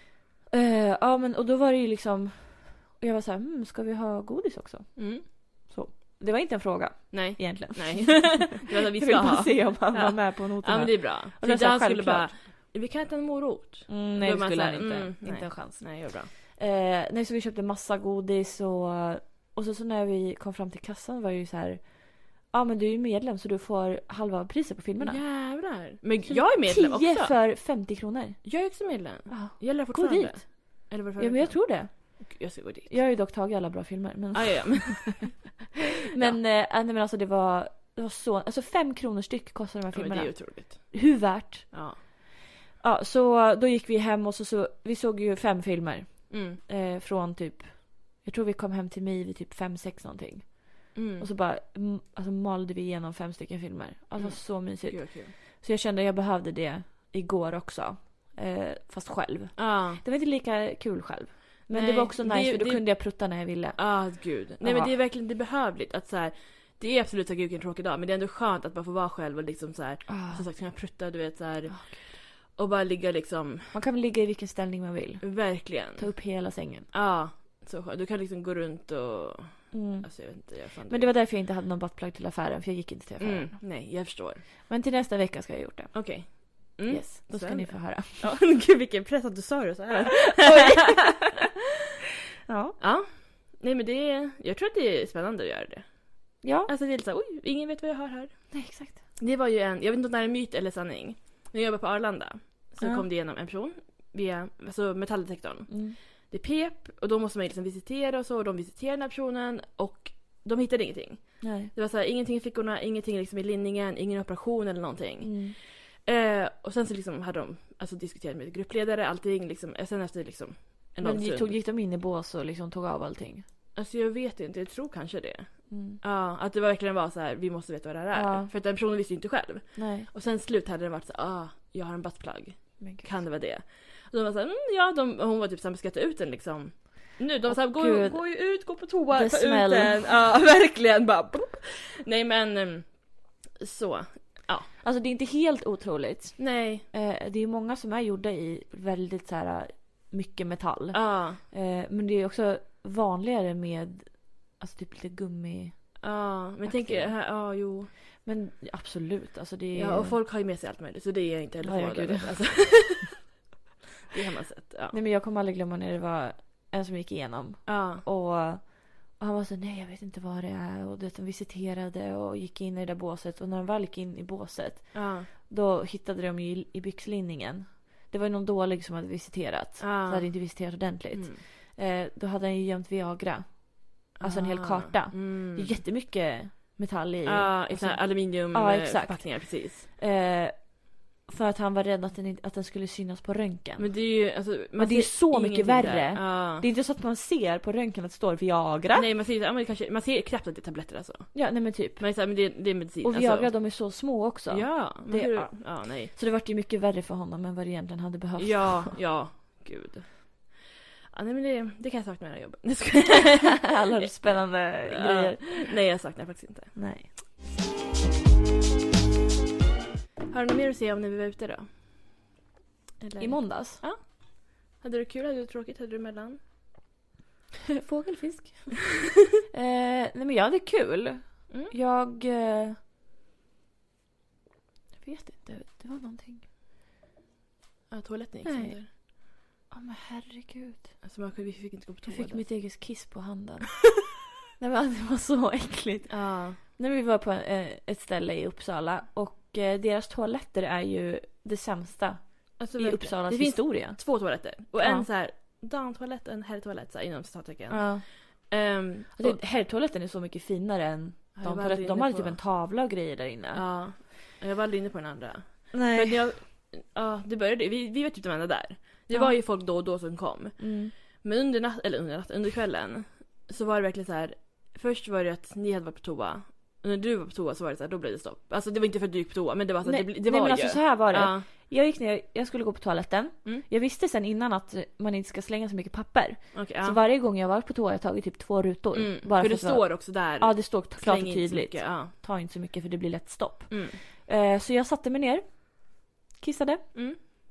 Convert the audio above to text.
Eh, ja men och då var det ju liksom, och jag var så här, hmm, ska vi ha godis också? Mm. Det var inte en fråga Nej. egentligen. Nej. det var så här, vi Jag ska vill bara ha. se om han Ja. var med på noterna. Ja men det är bra. Och det är För så här han skulle bara... självklart. Vi kan äta en morot. Mm, Då nej är det man skulle så här, han inte. mm, inte nej. en chans. Nej, gör bra. Eh, nej så vi köpte massa godis och, och så, så när vi kom fram till kassan var det ju så här. Ja men du är ju medlem så du får halva priset på filmerna. Jävlar. Men jag är medlem 10 också. för 50 kronor. Jag är också medlem. Ja. Gäller det Gå fortfarande? dit. Eller varför? Ja men jag tror det. jag ska gå dit. Jag har ju dock tagit alla bra filmer. Men, Ah, ja, ja. men- men, eh, nej, men alltså det var, det var så, alltså 5 kronor styck kostade de här ja, men det filmerna. är ju otroligt. Hur värt? Ja. Ja så då gick vi hem och så, så vi såg ju fem filmer. Mm. Eh, från typ, jag tror vi kom hem till mig vid typ 5-6 någonting. Mm. Och så bara mm, alltså, malde vi igenom fem stycken filmer. Alltså Mm. så mysigt. Gud, vad kul. Så jag kände att jag behövde det igår också. Eh, fast själv. Ja. Det var inte lika kul själv. Men Nej, det var också det är nice ju- för då det- kunde jag prutta när jag ville. Ah, gud. Nej men Ja. det är verkligen det är behövligt att så här. Det är absolut så här, gud vilken tråkig dag men det är ändå skönt att bara få vara själv och liksom så här. Som sagt kunna prutta du vet så här. gud. och bara ligga liksom Man kan väl ligga i vilken ställning man vill. verkligen. Ta upp hela sängen. Ja. Så skönt. Du kan liksom gå runt och Mm. alltså jag vet inte. Jag fan Men det var därför jag inte hade någon buttplug till affären för jag gick inte till affären. mm. Nej jag förstår. Men till nästa vecka ska jag ha gjort det. Okej. Mm. Yes, då Så ska är ni det. få höra. Ja, gud vilken press att du sa det så här. Ja. ja. Nej men det är, jag tror att det är spännande att göra det. Ja, Alltså det är lite såhär, oj, ingen vet vad jag har här. nej exakt. Det var ju en, jag vet inte om det här är myt eller sanning. När jag jobbade på Arlanda så Ja. kom det igenom en person via alltså metalldetektorn. Mm. Det pep och då måste man ju liksom visitera och så och de visiterade den här personen och de hittade ingenting. Nej. Det var så här, ingenting i fickorna, ingenting liksom i linningen, ingen operation eller någonting. Mm. Eh, och sen så liksom hade de alltså, diskuterat med gruppledare, allting liksom. eh, Sen efter liksom en Men lång gick, stund. tog, gick de in i bås och liksom tog av allting? Alltså jag vet inte, jag tror kanske det. Mm. Ja, att det verkligen var så här, vi måste veta vad det här är. Ja. För att den personen visste ju inte själv. Nej. Och sen slut hade det varit så här, ah, jag har en buttplug. Men gud. Kan det vara det? Och de var såhär, mm, ja, de, och hon var typ såhär, ska jag ta ut den liksom? Nu, de var såhär, Åh, gå, ju- gud. gå ju ut, gå på toa, The ta smell. ut den. Ja, verkligen bara. plopp. Nej men, ehm, så. Alltså det är inte helt otroligt. Nej. Eh, det är många som är gjorda i väldigt så här mycket metall. Ja. Eh, men det är också vanligare med alltså typ lite gummi. Ja, men tänk, Aktiva. här- ja, jo. Men absolut, alltså det är... Ja, och folk har ju med sig allt möjligt så det är jag inte heller Ja, ja, förvånad gud. över. Alltså. Det har man sett. Ja. Nej men jag kommer aldrig glömma när det var en som gick igenom ja. och, och han var så nej jag vet inte vad det är och det, de visiterade och gick in i det där båset och när de väl gick in i båset Ja. då hittade de ju i, i byxlinningen. Det var ju någon dålig som hade visiterat. Ja. Så hade inte visiterat ordentligt. Ah. Mm. Eh, då hade han ju gömt Viagra. Alltså en hel Ah, karta. Det Mm. Ah. är jättemycket metall i. Ja, i och såna här så- Ja, exakt. aluminiumförpackningar, precis. eh, för att han var rädd att den, inte- att den skulle synas på röntgen. Men det är ju, alltså, man Men det är ser så mycket ingenting värre. där. Ja. Det är inte så att man ser på röntgen att det står Viagra. Nej man ser, ja, men kanske, man ser knappt att det är tabletter alltså. Ja, nej men typ. Men, så här, men det, det är medicin. Och Viagra alltså. de är så små också. Ja, men Det- hur, ja. ja. nej. Så det vart ju mycket värre för honom än vad det egentligen hade behövt. Ja, ja, gud. Ja, nej men det, det kan jag sakna med det här jobbet. Nej, ska Alla spännande grejer. Nej jag saknar faktiskt inte. Nej. Har du något mer att säga om när vi var ute då? Eller? I måndags? Hade du kul? Hade du tråkigt? Hade du mellan? Fågelfisk. eh, nej men jag hade kul. Mm. Jag... Eh, jag vet inte. Det var någonting. Ja, toaletten gick Nej. sönder. Ja men herregud. Alltså man, vi fick inte gå på Jag toaletten. fick mitt eget kiss på handen. nej men alltså, det var så äckligt. Ja. När vi var på eh, ett ställe i Uppsala och eh, deras toaletter är ju det sämsta Alltså, i verkligen. Uppsalas Det finns historia. två toaletter. Och Ja. en så här damtoalett och en herrtoalett så här, inom citattecken. Ja. Ehm, Och det- och- Herrtoaletten är så mycket finare än Ja, jag var aldrig damtoaletten. De inne hade på- typ en tavla och grejer där inne. Ja. Jag var aldrig inne på den andra. För att Nej. jag, ja, det började, vi, vi var typ de enda där. Det Ja. var ju folk då och då som kom. Mm. Men under natten, eller under natten, under kvällen så var det verkligen så här. Först var det att ni hade varit på toa. Och när du var på toa så var det så här, då blev det stopp. Alltså det var inte för att du gick på toa men det var så att Nej, det, bli- nej det var men ju. alltså så här var det. Ja. Jag gick ner, jag skulle gå på toaletten. Mm. Jag visste sen innan att man inte ska slänga så mycket papper. Okej, ja. Så varje gång jag varit på toa har jag tagit typ två rutor. Mm, Bara för för det att vara- står också där. Ja det står klart släng och inte så tydligt. mycket, Ja. Ta inte så mycket för det blir lätt stopp. Mm. Eh, så jag satte mig ner. Kissade. Mm.